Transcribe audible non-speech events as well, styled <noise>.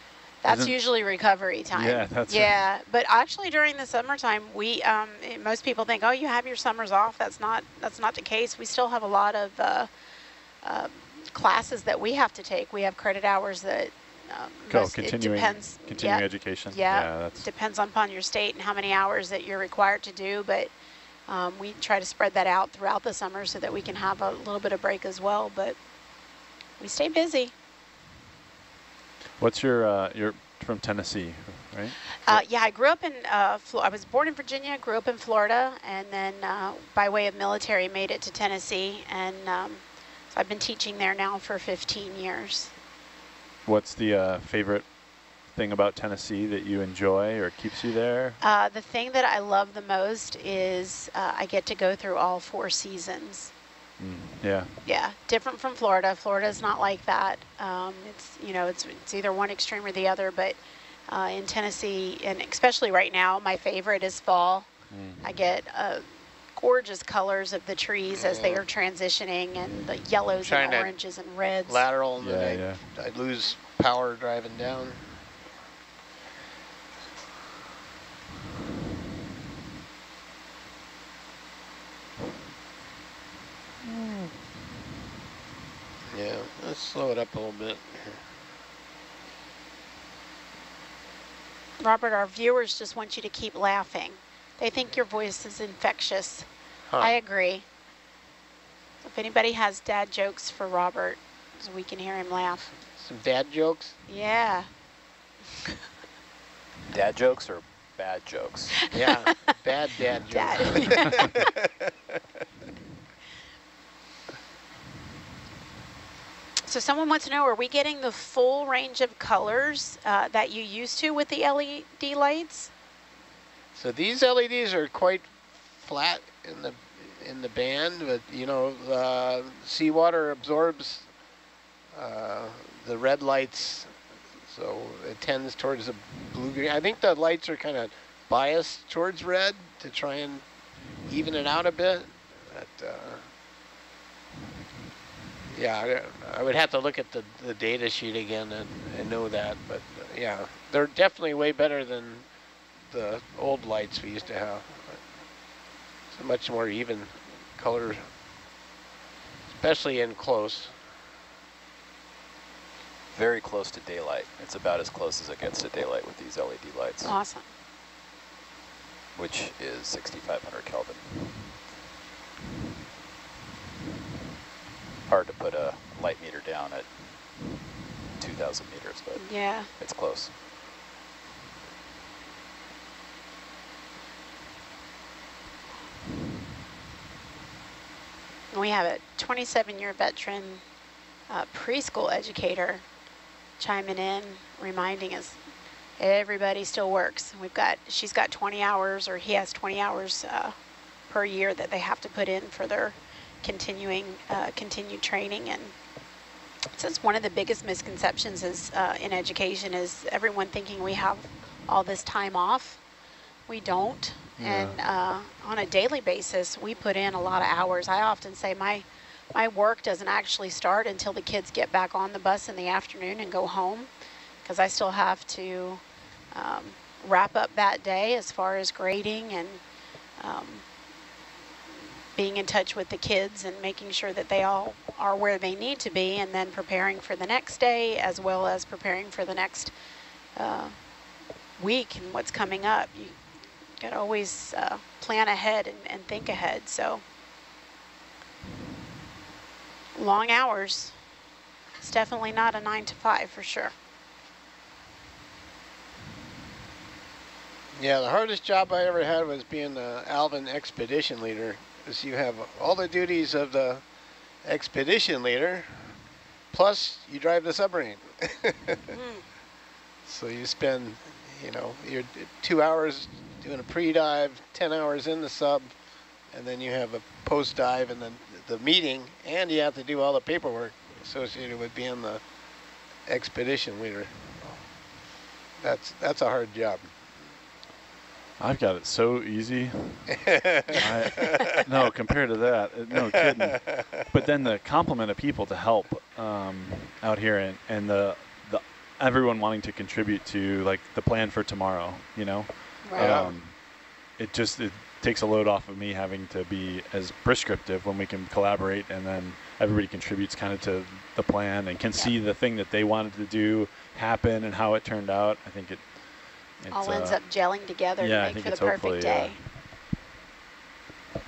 That's isn't- usually recovery time. Yeah, that's right. yeah. But actually, during the summertime, we um, most people think, oh, you have your summers off. That's not that's not the case. We still have a lot of uh, uh, classes that we have to take. We have credit hours that. Um, most- continuing, depends. continuing yeah, education. Yeah, yeah that's depends upon your state and how many hours that you're required to do, but um, we try to spread that out throughout the summer so that we can have a little bit of break as well, but we stay busy. What's your? Uh, you're from Tennessee, right? Uh, yeah, I grew up in, uh, Flo- I was born in Virginia, grew up in Florida, and then uh, by way of military made it to Tennessee, and um, so I've been teaching there now for 15 years. What's the uh, favorite thing about Tennessee that you enjoy or keeps you there? Uh, the thing that I love the most is uh, I get to go through all four seasons. Mm, yeah. Yeah, different from Florida. Florida is not like that. Um, it's you know it's it's either one extreme or the other. But uh, in Tennessee, and especially right now, my favorite is fall. I get uh, gorgeous colors of the trees as they are transitioning, and the yellows and oranges and reds. Lateral, and Yeah, then yeah. I, I lose power driving down. Hmm. Yeah, let's slow it up a little bit. Robert, our viewers just want you to keep laughing. They think your voice is infectious. Huh. I agree. If anybody has dad jokes for Robert, so we can hear him laugh. Some dad jokes? Yeah. <laughs> Dad jokes or bad jokes? Yeah, bad dad jokes. Dad. <laughs> <laughs> So someone wants to know, are we getting the full range of colors uh, that you used to with the LED lights? So these LEDs are quite flat in the in the band, but you know, uh, seawater absorbs uh, the red lights, so it tends towards the blue green. I think the lights are kind of biased towards red to try and even it out a bit. But, uh, yeah, I, I would have to look at the, the data sheet again and, and know that, but uh, yeah, they're definitely way better than the old lights we used to have. It's a much more even color, especially in close. Very close to daylight. It's about as close as it gets to daylight with these LED lights, Awesome. which is 6,500 Kelvin. Hard to put a light meter down at 2,000 meters, but Yeah. it's close. We have a 27-year veteran uh, preschool educator chiming in, reminding us everybody still works. We've got, she's got 20 hours, or he has 20 hours uh, per year that they have to put in for their continuing, uh, continued training. And since one of the biggest misconceptions is uh, in education is everyone thinking we have all this time off. We don't. And uh, on a daily basis, we put in a lot of hours. I often say my my work doesn't actually start until the kids get back on the bus in the afternoon and go home, because I still have to um, wrap up that day as far as grading and um, being in touch with the kids and making sure that they all are where they need to be, and then preparing for the next day as well as preparing for the next uh, week and what's coming up. You, got to always uh, plan ahead and, and think ahead. So long hours. It's definitely not a nine to five for sure. Yeah, the hardest job I ever had was being the Alvin expedition leader, because you have all the duties of the expedition leader, plus you drive the submarine. mm. <laughs> So you spend, you know, your two hours doing a pre-dive, 10 hours in the sub, and then you have a post-dive and then the meeting, and you have to do all the paperwork associated with being the expedition leader. That's that's a hard job. I've got it so easy. <laughs> I, no, compared to that, uh, no kidding. But then the complement of people to help um, out here, and, and the the everyone wanting to contribute to like the plan for tomorrow. You know, Right. um, it just it takes a load off of me having to be as prescriptive when we can collaborate, and then everybody contributes kind of to the plan and can Yeah. see the thing that they wanted to do happen and how it turned out. I think it. It's, All ends uh, up gelling together yeah, to make for the it's hopefully, perfect uh, day.